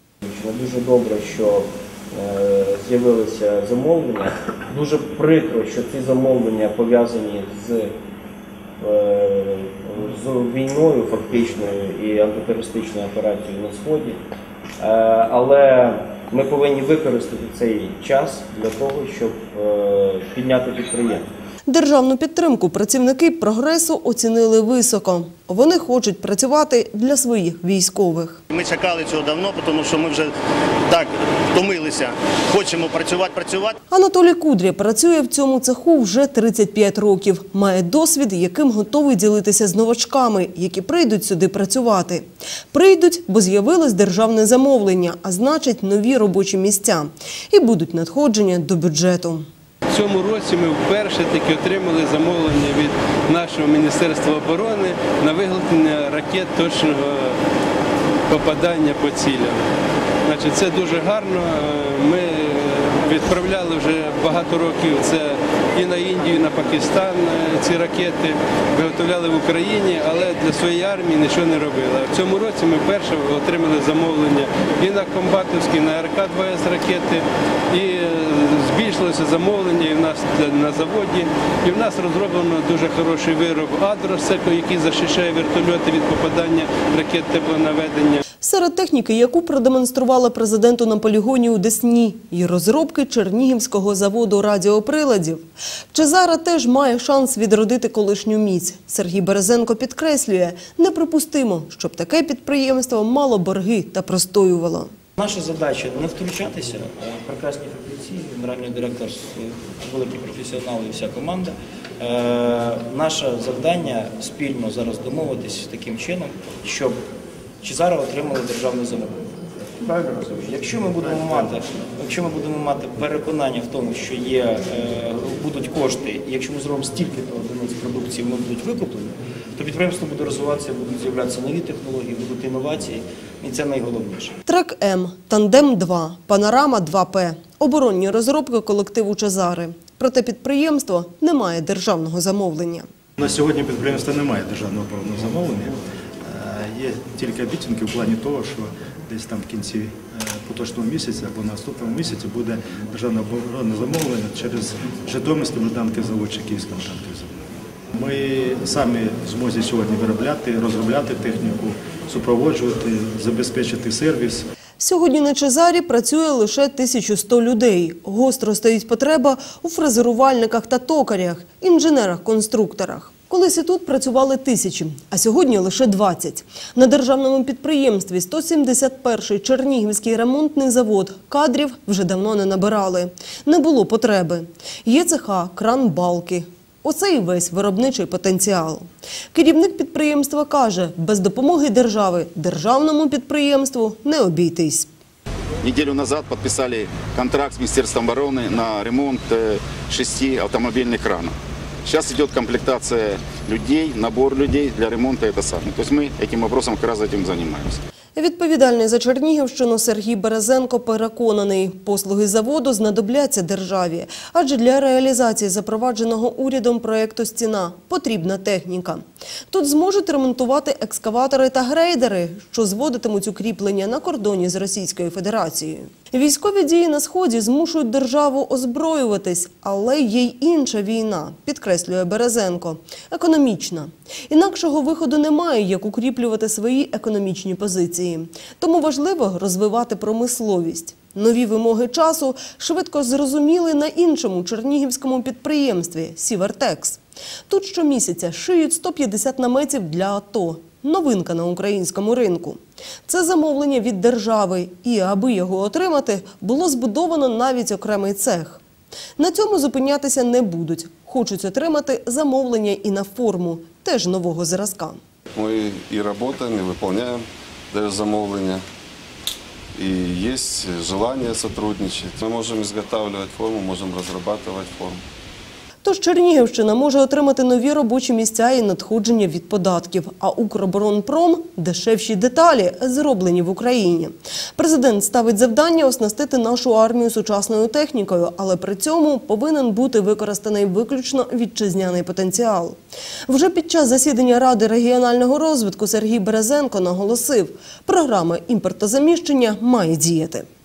Дуже добре, що е, з'явилися замовлення. Дуже прикро, що ці замовлення пов'язані з, е, з війною фактичною і антитерористичною операцією на сході. Е, але ми повинні використати цей час для того, щоб е, підняти підприємство. Державну підтримку працівники прогресу оцінили високо. Вони хочуть працювати для своїх військових. Ми чекали цього давно, тому що ми вже так втомилися. Хочемо працювати, працювати. Анатолій Кудря працює в цьому цеху вже 35 років. Має досвід, яким готовий ділитися з новачками, які прийдуть сюди працювати. Прийдуть, бо з'явилось державне замовлення, а значить нові робочі місця. І будуть надходження до бюджету. В цьому році ми вперше таки отримали замовлення від нашого Міністерства оборони на виготовлення ракет точного попадання по цілям. Значить, це дуже гарно. Ми відправляли вже багато років це і на Індію, і на Пакистан е, ці ракети виготовляли в Україні, але для своєї армії нічого не робили. В цьому році ми вперше отримали замовлення і на комбатовські, і на РК-2С ракети, і е, збільшилося замовлення і в нас на заводі. І в нас розроблено дуже хороший вироб Адрос, який захищає вертольоти від попадання ракет теплонаведення. Серед техніки, яку продемонстрували президенту на полігоні у Десні, і розробки Чернігівського заводу радіоприладів. Чезара теж має шанс відродити колишню міць. Сергій Березенко підкреслює, неприпустимо, щоб таке підприємство мало борги та простоювало. Наша задача не втручатися. Прекрасні фахівці, генеральний директор, великі професіонали і вся команда. Е, Наше завдання спільно зараз домовитись таким чином, щоб Чезаро отримали державне замовлення. Правильно розумію? Якщо ми будемо мати, якщо ми будемо мати переконання в тому, що є, е, будуть кошти, і якщо ми зробимо стільки одиниць продукції, вони будуть викуплені, то підприємство буде розвиватися, будуть з'являтися нові технології, будуть інновації, і це найголовніше. Трек М, Тандем 2, Панорама 2П, оборонні розробки колективу Чезари. Проте підприємство не має державного замовлення. На сьогодні підприємства немає державного оборонного замовлення. Е, Є тільки обіцянки в плані того, що десь там в кінці е, поточного місяця або наступному місяці буде державне оборонне замовлення через Житомирський танки завод чи Київський завод. Ми самі в змозі сьогодні виробляти, розробляти техніку, супроводжувати, забезпечити сервіс. Сьогодні на Чезарі працює лише 1100 людей. Гостро стоїть потреба у фрезерувальниках та токарях, інженерах-конструкторах. Колись і тут працювали тисячі, а сьогодні лише 20. На державному підприємстві 171-й Чернігівський ремонтний завод кадрів вже давно не набирали. Не було потреби. Є цеха, кран, балки. Оце і весь виробничий потенціал. Керівник підприємства каже, без допомоги держави державному підприємству не обійтись. Неделю назад підписали контракт з Міністерством оборони на ремонт е, шести автомобільних кранів. Сейчас идет комплектация людей, набор людей для ремонта это самое. То есть мы этим вопросом как раз этим занимаемся. Відповідальний за Чернігівщину Сергій Березенко переконаний, послуги заводу знадобляться державі, адже для реалізації запровадженого урядом проєкту стіна потрібна техніка. Тут зможуть ремонтувати екскаватори та грейдери, що зводитимуть укріплення на кордоні з Російською Федерацією. Військові дії на Сході змушують державу озброюватись, але є й інша війна, підкреслює Березенко – економічна. Інакшого виходу немає, як укріплювати свої економічні позиції. Тому важливо розвивати промисловість. Нові вимоги часу швидко зрозуміли на іншому чернігівському підприємстві «Сівертекс». Тут щомісяця шиють 150 наметів для АТО. Новинка на українському ринку. Це замовлення від держави, і аби його отримати, було збудовано навіть окремий цех. На цьому зупинятися не будуть. Хочуть отримати замовлення і на форму. теж нового зразка. Мы и работаем, и выполняем даже замовления. И есть желание сотрудничать. Мы можем изготавливать форму, можем разрабатывать форму. Тож Чернігівщина може отримати нові робочі місця і надходження від податків, а Укроборонпром – дешевші деталі, зроблені в Україні. Президент ставить завдання оснастити нашу армію сучасною технікою, але при цьому повинен бути використаний виключно вітчизняний потенціал. Вже під час засідання Ради регіонального розвитку Сергій Березенко наголосив, програма імпортозаміщення має діяти.